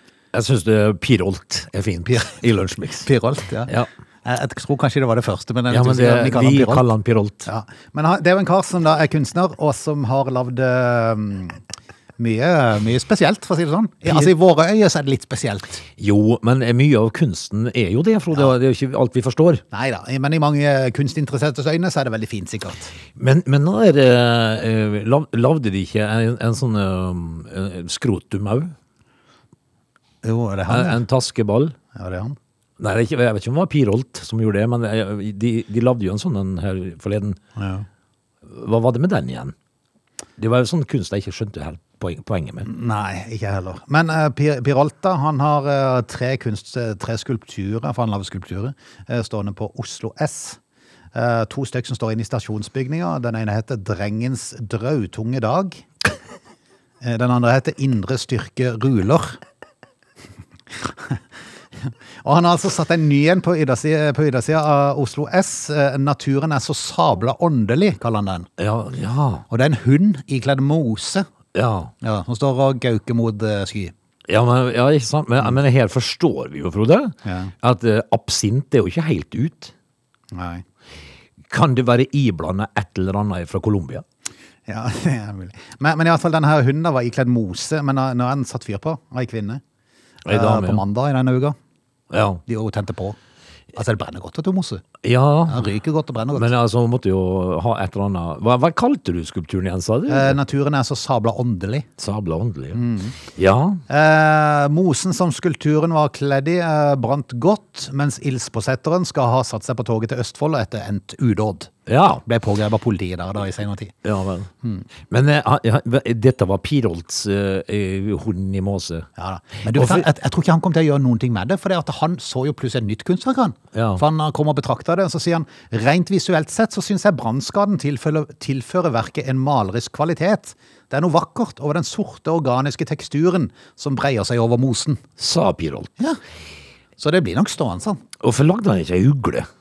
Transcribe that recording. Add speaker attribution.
Speaker 1: Jeg syns Pirolt er fint i Lunsjmix.
Speaker 2: Pirolt, ja. Eh,
Speaker 1: Ja.
Speaker 2: Jeg, jeg tror kanskje det var det første, men, jeg er
Speaker 1: Ja,
Speaker 2: litt
Speaker 1: men det,
Speaker 2: usikker. Vi kaller han
Speaker 1: vi
Speaker 2: Pirolt.
Speaker 1: kaller han Pirolt.
Speaker 2: Ja. Men han- det er jo en kar som da er kunstner, og som har lagd ehm, mye, mye spesielt, for å si det sånn. I, altså, I våre øyne så er det litt spesielt.
Speaker 1: Jo, men mye av kunsten er jo det, Frode. Det er jo ikke alt vi forstår.
Speaker 2: Nei da, men i mange kunstinteressertes øyne så er det veldig fint, sikkert.
Speaker 1: Men, men nå er det eh, lav- Lagde de ikke en, en sånn eh, eh, skrotum òg?
Speaker 2: Jo, er det
Speaker 1: En,
Speaker 2: han? Ja,
Speaker 1: en taskeball?
Speaker 2: ja det er han.
Speaker 1: Nei, det er ikke, jeg vet ikke om det var Pirolt som gjorde det, men eh, de, de lagde jo en sånn en her forleden.
Speaker 2: Ja.
Speaker 1: Hva var det med den igjen? Det var jo sånn kunst jeg ikke skjønte helt poen- poenget med.
Speaker 2: Nei, ikke jeg heller. Men eh, Pir Pirolta han har eh, tre, kunst, eh, tre skulpturer, for han lager skulpturer, eh, stående på Oslo S. Eh, to stykker som står inne i stasjonsbygninga. Den ene heter 'Drengens drautunge dag'. Eh, Den andre heter 'Indre styrke ruler'. Og han har altså satt en ny en på yttersida på yttersida av Oslo S. Eh, 'Naturen er så sabla åndelig', kaller han den.
Speaker 1: Ja, ja,
Speaker 2: Og det er en hund ikledd mose
Speaker 1: ja.
Speaker 2: ja, som står og gauker mot eh, sky.
Speaker 1: Ja, men, ja, ikke sant? Men, men her forstår vi jo, Frode,
Speaker 2: Mm. Ja.
Speaker 1: at eh, absint er jo ikke helt ut.
Speaker 2: Nei.
Speaker 1: Kan det være iblanda et eller annet fra Colombia?
Speaker 2: Ja, det er mulig. Men, men i alle fall, denne her hunden var ikledd mose, men når når den satt fyr på, var ei kvinne.
Speaker 1: Ei
Speaker 2: eh,
Speaker 1: dame,
Speaker 2: på
Speaker 1: ja.
Speaker 2: mandag i denne uka.
Speaker 1: Ja.
Speaker 2: De jo tente på. Altså, det brenner godt, vet du, mose.
Speaker 1: ja.
Speaker 2: Den ryker godt og brenner godt.
Speaker 1: Men altså, hun måtte jo ha et eller annet Hva, hva kalte du skulpturen igjen, sa du?
Speaker 2: Eh, naturen er så sabla åndelig.
Speaker 1: Sabla åndelig.
Speaker 2: mm.
Speaker 1: Ja.
Speaker 2: Eh, mosen som skulpturen var kledd i, eh, brant godt, mens ildspåsetteren skal ha satt seg på toget til Østfold etter endt udåd.
Speaker 1: Ja.
Speaker 2: Ble pågrepet av politiet der da i senere tid.
Speaker 1: ja vel.
Speaker 2: Mm.
Speaker 1: Men eh, ha- ha- dette var Pirolts eh, eh, hund i måse.
Speaker 2: Ja, da. Men du,
Speaker 1: Og
Speaker 2: vet,
Speaker 1: for-
Speaker 2: jeg, jeg tror ikke han kom til å gjøre noen ting med det, for det at han så jo plutselig et nytt kunstverk. Han.
Speaker 1: Ja.
Speaker 2: For han kom og betrakta det, og så sier han rent visuelt sett så syns jeg brannskaden tilfører, tilfører verket en malerisk kvalitet. Det er noe vakkert over den sorte, organiske teksturen som breier seg over mosen.
Speaker 1: Sa Pirolt.
Speaker 2: Ja. Så det blir nok stående sånn.
Speaker 1: Hvorfor lagde han ikke ei ugle?